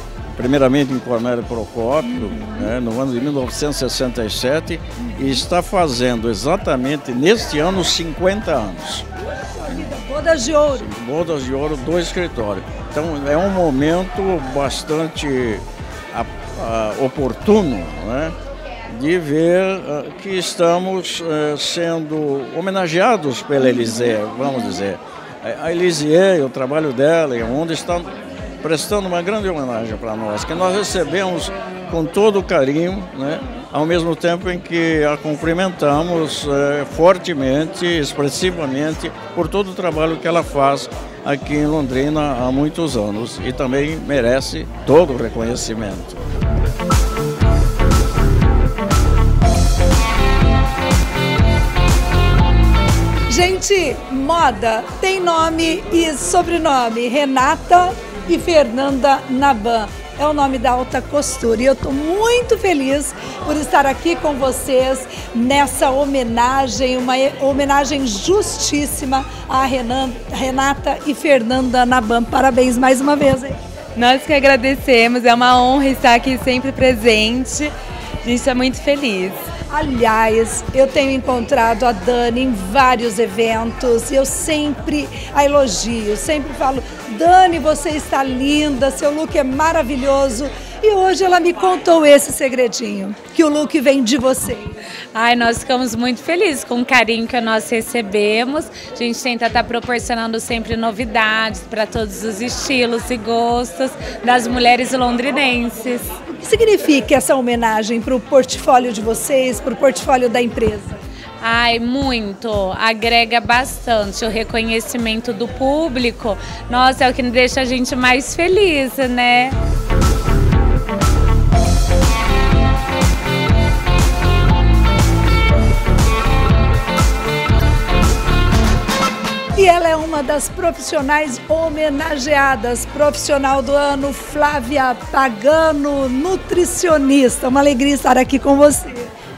primeiramente em Cornélio Procópio, né, no ano de 1967, e está fazendo exatamente neste ano 50 anos. Bodas de ouro. Bodas de ouro do escritório. Então é um momento bastante a, a, oportuno, né? De ver uh, que estamos uh, sendo homenageados pela Elisée, vamos dizer. A Elisée, o trabalho dela, onde está prestando uma grande homenagem para nós, que nós recebemos com todo o carinho, né? ao mesmo tempo em que a cumprimentamos uh, fortemente, expressivamente, por todo o trabalho que ela faz aqui em Londrina há muitos anos e também merece todo o reconhecimento. Gente, moda tem nome e sobrenome. Renata e Fernanda Naban. É o nome da alta costura. E eu estou muito feliz por estar aqui com vocês nessa homenagem, uma homenagem justíssima a Renata e Fernanda Naban. Parabéns mais uma vez. Hein? Nós que agradecemos, é uma honra estar aqui sempre presente. A gente está muito feliz. Aliás, eu tenho encontrado a Dani em vários eventos e eu sempre a elogio, sempre falo: Dani, você está linda, seu look é maravilhoso. E hoje ela me contou esse segredinho, que o look vem de você. Ai, nós ficamos muito felizes com o carinho que nós recebemos. A gente tenta estar proporcionando sempre novidades para todos os estilos e gostos das mulheres londrinenses. O que significa essa homenagem para o portfólio de vocês, para o portfólio da empresa? Ai, muito. Agrega bastante o reconhecimento do público. Nossa, é o que deixa a gente mais feliz, né? E ela é uma das profissionais homenageadas, profissional do ano, Flávia Pagano, nutricionista. Uma alegria estar aqui com você.